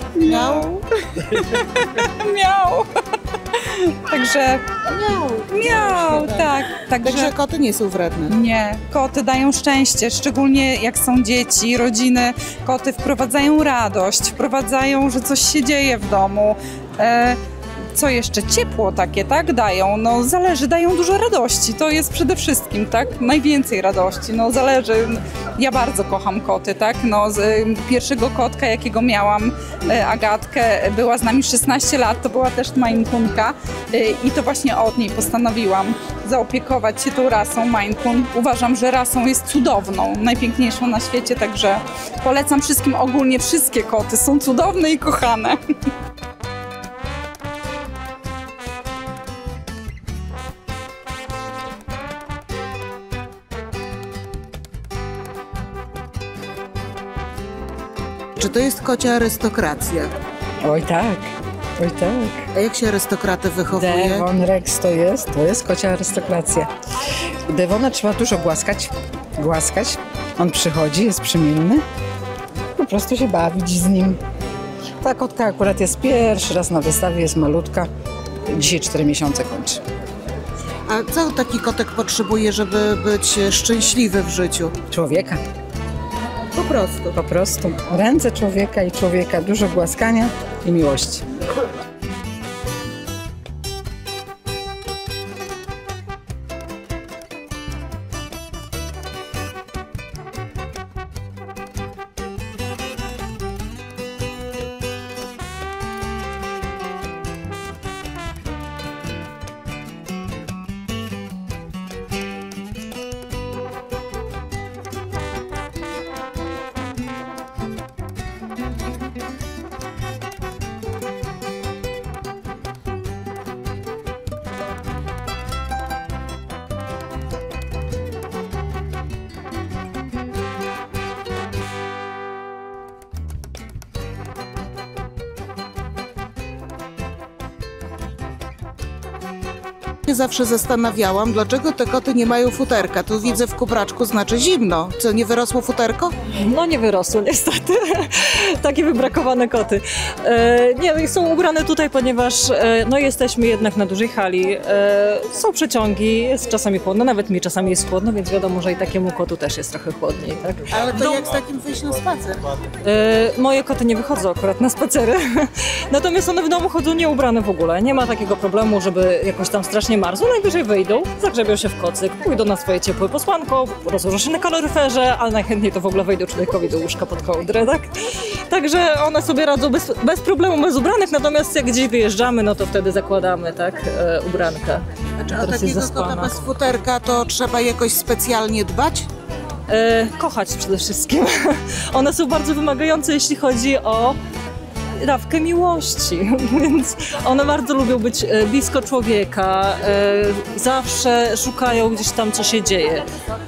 Miał. Miał. Także Miał. miał, tak. Także Także koty nie są wredne. nie, koty dają szczęście, szczególnie jak są dzieci, rodziny. Koty wprowadzają radość, wprowadzają, że coś się dzieje w domu. E, co jeszcze? Ciepło takie, tak? Dają. No zależy, dają dużo radości. To jest przede wszystkim, tak? Najwięcej radości. No zależy. Ja bardzo kocham koty, tak? No z pierwszego kotka, jakiego miałam, y, Agatkę, była z nami 16 lat, to była też Maine Coonka y, i to właśnie od niej postanowiłam zaopiekować się tą rasą Maine Coon. Uważam, że rasą jest cudowną, najpiękniejszą na świecie, także polecam wszystkim ogólnie wszystkie koty. Są cudowne i kochane. Czy to jest kocia arystokracja? Oj tak, oj tak. A jak się arystokratę wychowuje? Devon Rex to jest, to jest kocia arystokracja. Devona trzeba dużo głaskać, głaskać. On przychodzi, jest przymilny. Po prostu się bawić z nim. Ta kotka akurat jest pierwszy raz na wystawie, jest malutka. Dzisiaj 4 miesiące kończy. A co taki kotek potrzebuje, żeby być szczęśliwy w życiu? Człowieka, Po prostu. po prostu. Ręce człowieka i człowieka, dużo głaskania i miłości. Się zawsze zastanawiałam, dlaczego te koty nie mają futerka. Tu widzę w kubraczku znaczy zimno. Co, nie wyrosło futerko? No nie wyrosło niestety. Takie wybrakowane koty. E, nie, są ubrane tutaj, ponieważ e, no jesteśmy jednak na dużej hali. E, są przeciągi, jest czasami chłodno, nawet mi czasami jest chłodno, więc wiadomo, że i takiemu kotu też jest trochę chłodniej. Tak? Ale to jak z takim wyjść na spacer? E, moje koty nie wychodzą akurat na spacery, natomiast one w domu chodzą nieubrane w ogóle. Nie ma takiego problemu, żeby jakoś tam strasznie marzły. Najwyżej wyjdą, zagrzebią się w kocyk, pójdą na swoje ciepłe posłanko, rozłożą się na kaloryferze, ale najchętniej to w ogóle wejdą człowiekowi do łóżka pod kołdrę, tak? Także one sobie radzą bez, bez problemu, bez ubranek, natomiast jak gdzieś wyjeżdżamy, no to wtedy zakładamy, tak, e, ubrankę. Znaczy, a takiego kota bez futerka to trzeba jakoś specjalnie dbać? E, kochać przede wszystkim. One są bardzo wymagające, jeśli chodzi o dawkę miłości, więc one bardzo lubią być e, blisko człowieka, e, zawsze szukają gdzieś tam, co się dzieje.